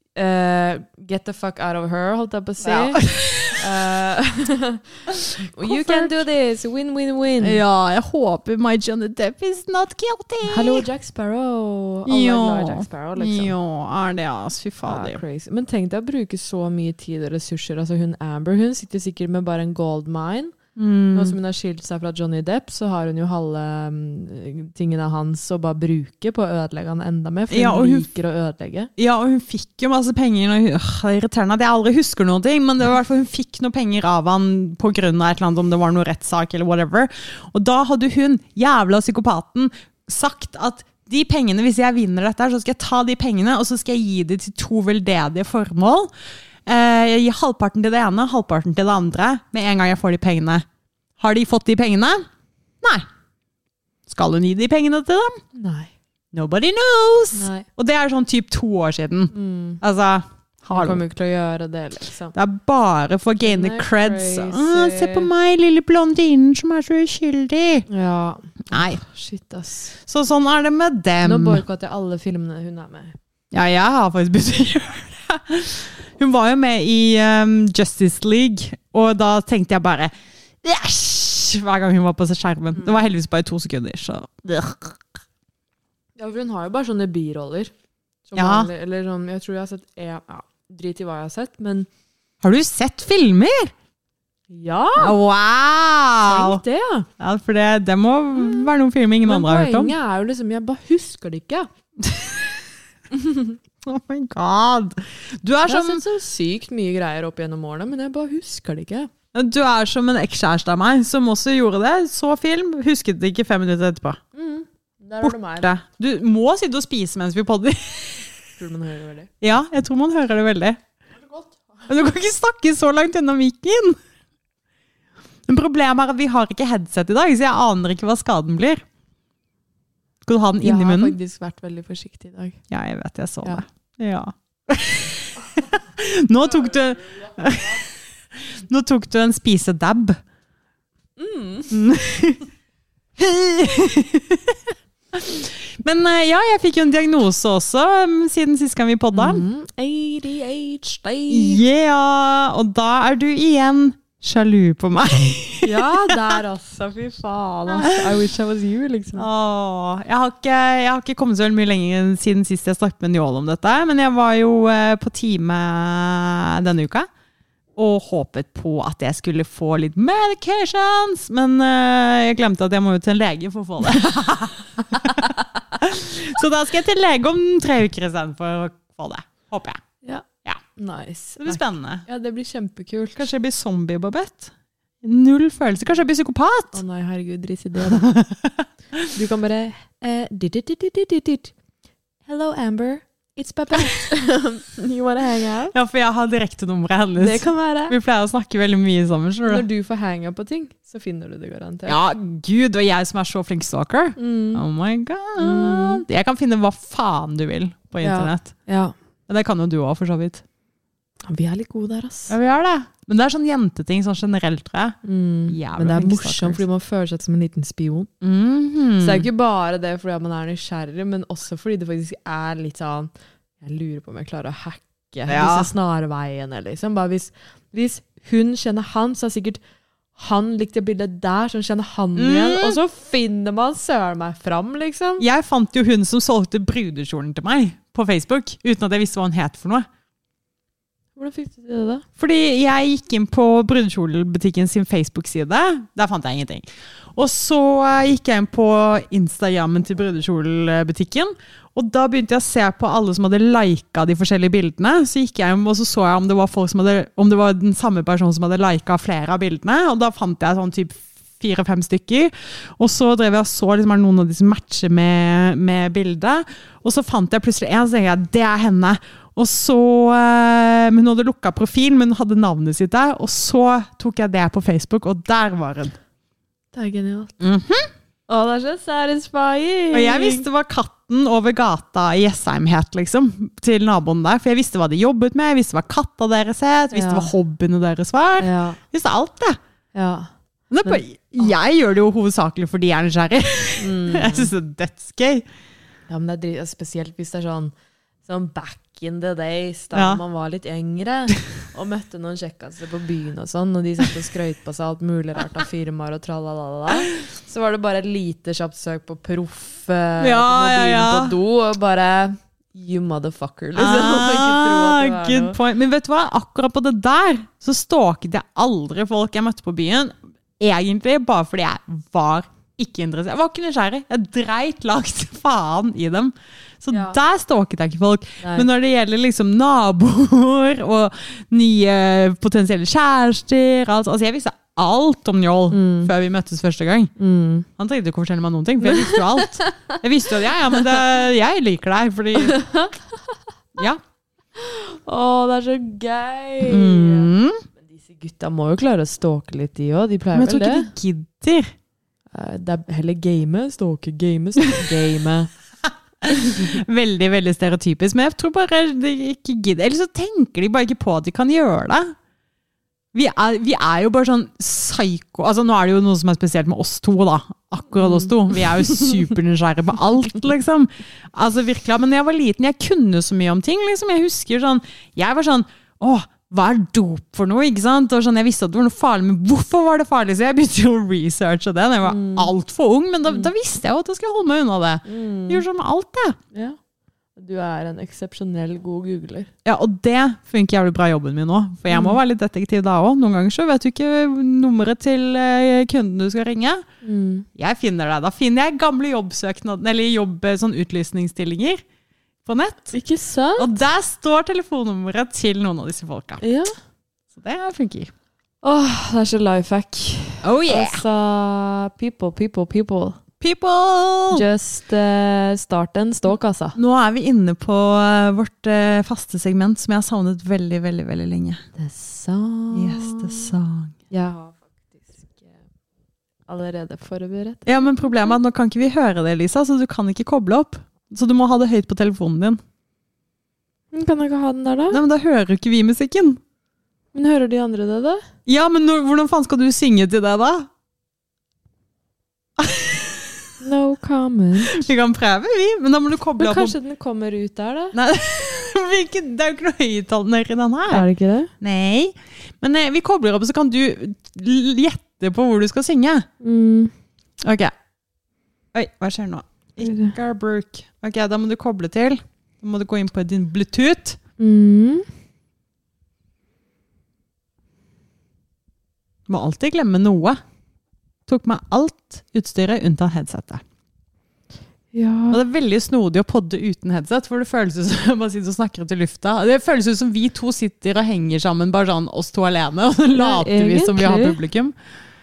eh, get the fuck out of her, holdt jeg på å si. Ja. Eh, you can do this. Win, win, win. Ja, jeg håper my Johnny Depp is not guilty! Hallo, Jack Sparrow. Alle er glad i Jack Sparrow, liksom. Ja, er det, altså. Fy Ja, fader. crazy. Men tenk deg å bruke så mye tid og ressurser. Altså hun Amber hun sitter sikkert med bare en gold mine. Mm. Nå som hun har skilt seg fra Johnny Depp, så har hun jo halve mm, tingene hans å bare bruke på å ødelegge han enda mer. For hun, Ja, og hun- liker å ødelegge. Ja, og hun fikk jo masse penger. Når hun, øh, det er irriterende at jeg aldri husker noen ting, men det var i hvert fall hun fikk noen penger av han på grunn av et eller annet, om det var noen rettssak eller whatever. Og da hadde hun, jævla psykopaten, sagt at de pengene, hvis jeg vinner dette, her, så skal jeg ta de pengene og så skal jeg gi de til to veldedige formål. Eh, Jeg gir halvparten til det ene, halvparten til det andre, med en gang jeg får de pengene. Har de fått de pengene? Nei. Skal hun gi de pengene til dem? Nei. Nobody knows! Nei. Og det er sånn typ to år siden. Mm. Altså, Hun hallo. kommer ikke til å gjøre det, liksom. Det er bare for å gaine Hun er creds. crazy. Ah, se på meg, lille blondinen som er så uskyldig. Ja, Nei, shit, ass. så sånn er det med dem. Nå boikotter jeg alle filmene hun er med i. Ja, jeg har faktisk begynt å gjøre det. Hun var jo med i um, Justice League, og da tenkte jeg bare Æsj! Hver gang hun var på skjermen. Det var heldigvis bare to sekunder, så Ja, for hun har jo bare sånne biroller. Som Ja. vanlig, eller sånn, jeg tror jeg har sett en, ja, Drit i hva jeg har sett, men Har du sett filmer? ja! Wow! Tenk det, ja. Ja, for det, det må være noen filmer ingen Men andre har hørt om. poenget er jo liksom Jeg bare husker det ikke. Oh my god! Du er sånn- Jeg har som, sett så sykt mye greier opp gjennom årene, men jeg bare husker det ikke. du er som en ekskjæreste av meg, som også gjorde det. Så film, husket det ikke fem minutter etterpå. Mm. Der har du meg. Borte. Du må sitte og spise mens vi podder. Tror du man hører det veldig? Ja, jeg tror man hører det veldig. Men du kan ikke snakke så langt unna mikken! Men problemet er at vi har ikke headset i dag, så jeg aner ikke hva skaden blir. Skal du ha den Jeg inni har munnen? faktisk vært veldig forsiktig i dag. Ja, jeg vet jeg så Ja. det. Ja. Nå tok du Nå tok du en spisedab. Mm. Men eh, ja, jeg fikk jo en diagnose også mm, siden sist gang vi podda. ADHD. Yeah! Og da er du igjen sjalu på meg. Ja, der altså. Fy faen. Altså. I wish I was you, liksom. Åh, jeg, har ikke, jeg har ikke kommet så veldig mye lenger siden sist jeg snakket med Njål om dette, men jeg var jo eh, på time denne uka og håpet på at jeg skulle få litt medications, men eh, jeg glemte at jeg må jo til en lege for å få det. så da skal jeg til lege om tre uker istedenfor å få det, håper jeg. Ja. Ja. Nice. Det blir spennende. Ja, det blir kjempekult. Kanskje jeg blir zombie-Babette? Null følelse. Kanskje jeg blir psykopat? Å nei, herregud, drit i det, da. Du kan bare eh, dit, dit, dit, dit, dit, dit. Hello, Amber. It's Peppe. you wanna hang out? Ja, for jeg har direktenummeret Det hennes. kan være. Vi pleier å snakke veldig mye sammen. skjønner Når du? du får hang out på ting, så finner du det garantert. Ja, gud, og jeg som er så flink stalker. Mm. Oh my god. Jeg kan finne hva faen du vil på Ja. internett. ja. Men det kan jo du òg, for så vidt. Vi er litt gode der, ass. Ja, vi gjør det. Men det er sånn jenteting sånn generelt, tror jeg. Mm. Jævla Men det er flink morsomt, stalker. fordi man føler seg som en liten spion. Mhm. Så Mm. det er jo ikke bare det fordi at man er nysgjerrig, men også fordi det faktisk er litt sånn Jeg lurer på om jeg klarer å hacke Ja. disse snarveiene, liksom. Bare hvis, hvis hun kjenner han, så har sikkert han likt det bildet der, som kjenner han Mm. igjen. Og så finner man søren meg fram, liksom. Jeg fant jo hun som solgte brudekjolen til meg på Facebook, uten at jeg visste hva hun het for noe. Hvordan fikk du til det, da? Fordi jeg gikk inn på brudekjolebutikken sin Facebook-side. Der fant jeg ingenting. Og så eh, gikk jeg inn på Instagrammen til brudekjolebutikken. Og da begynte jeg å se på alle som hadde lika de forskjellige bildene. Så gikk jeg inn, og så så jeg om det var, folk som hadde, om det var den samme personen som hadde lika flere av bildene. Og da fant jeg sånn typ fire-fem stykker. Og så drev jeg og så liksom, er det noen av de som matcher med, med bildet. Og så fant jeg plutselig en, så tenkte jeg det er henne. Og så, eh, men Hun hadde lukka profil, men hun hadde navnet sitt der. Og så tok jeg det på Facebook, og der var hun. Det er genialt. Å, det er så satisfying! Mhm. Og jeg visste hva katten over gata i Jessheim het, liksom. Til naboen der. For jeg visste hva de jobbet med, jeg visste hva katta deres het, jeg visste Ja. hva hobbyene deres var. Ja. Jeg visste alt, jeg. ja. Men det er bare, jeg gjør det jo hovedsakelig fordi jeg er nysgjerrig. Jeg syns det er dødsgøy. Ja, men det er drit, altså, spesielt hvis det er sånn, sånn back in the days, da Ja. man var litt yngre, og møtte noen kjekkaser på byen og sånn, og de satt og skrøyt på seg alt mulig rart av firmaer og tralalala, så var det bare et lite kjapt søk på proff eh, Ja, på mobilen ja, ja. på do, og bare You motherfucker, liksom. Man kan ikke tro at det Ah, var good noe. point. Men vet du hva? Akkurat på det der så stalket jeg aldri folk jeg møtte på byen. Egentlig bare fordi jeg var ikke interessert. Jeg var ikke nysgjerrig. Jeg dreit langt faen i dem. Så Ja. der stalket jeg ikke folk. Nei. Men når det gjelder liksom naboer og nye potensielle kjærester alt, Altså, jeg visste alt om Njål før vi møttes første gang. Mm. Han trengte ikke å fortelle meg noen ting, for jeg visste jo alt. Jeg visste jo at ja, ja, men det, jeg liker deg, fordi Ja. Å, det er så gøy! Mm. Men disse gutta må jo klare å stalke litt, de òg. Men De pleier jeg tror vel det? ikke de gidder. Eh, Det er heller game, stalke, game, stalke, game. Veldig veldig stereotypisk, men jeg tror bare de ikke gidder. Eller så tenker de bare ikke på at de kan gjøre det. Vi er, vi er jo bare sånn psyko... Altså, nå er det jo noe som er spesielt med oss to, da. Akkurat oss to. Vi er jo supernysgjerrige på alt, liksom. Altså, virkelig. Men da jeg var liten, jeg kunne så mye om ting, liksom. Jeg husker sånn Jeg var sånn Å, hva er dop for noe? Ikke sant? Og sånn, jeg visste at det var noe farlig, men hvorfor var det farlig? Så jeg begynte jo å researche det da jeg var altfor ung, men da, da visste jeg jo at jeg skulle holde meg unna det. Mm. Jeg gjorde sånn med alt, jeg. Ja. Du er en eksepsjonell god googler. Ja, og det funker jævlig bra i jobben min nå. For jeg må være litt detektiv da òg. Noen ganger så vet du ikke nummeret til eh, kunden du skal ringe. Mm. Jeg finner deg. Da finner jeg gamle jobbsøknader, eller jobb, eh, sånn utlysningsstillinger på nett. Ikke sant? Og der står telefonnummeret til noen av disse folka. Ja. Så det funker. Åh, det er så life hack. Oh Altså, people, people, people. People! Just eh, start en stalk, altså. Nå er vi inne på eh, vårt eh, faste segment som jeg har savnet veldig, veldig veldig lenge. The song. Yes, the song. Jeg har faktisk eh, allerede forberedt. Ja, men problemet er at nå kan ikke vi høre det, Lisa, så du kan ikke koble opp. Så du må ha det høyt på telefonen din. Men Kan jeg ikke ha den der, da? Nei, men da hører jo ikke vi musikken. Men hører de andre det, da? Ja, men nå- hvordan faen skal du synge til det, da? No comment. Vi kan prøve, vi, men da må du koble Men opp. kanskje den kommer ut der, da? Nei, hvilken- det er jo ikke noe høyttaler i den her. Er det ikke det? Nei. Men eh, vi kobler opp, så kan du l- gjette på hvor du skal synge. Mm. Ok. Oi, hva skjer nå? Garbruk. Ok, da må du koble til. Da må du gå inn på din bluetooth. Mm. Må alltid glemme noe. Tok med alt utstyret unntatt headsetet. Og Ja. det er veldig snodig å podde uten headset, for det føles ut som man sitter og snakker ut i lufta. Det føles ut som vi to sitter og henger sammen, bare sånn oss to alene, og så later vi som vi har egentlig. publikum.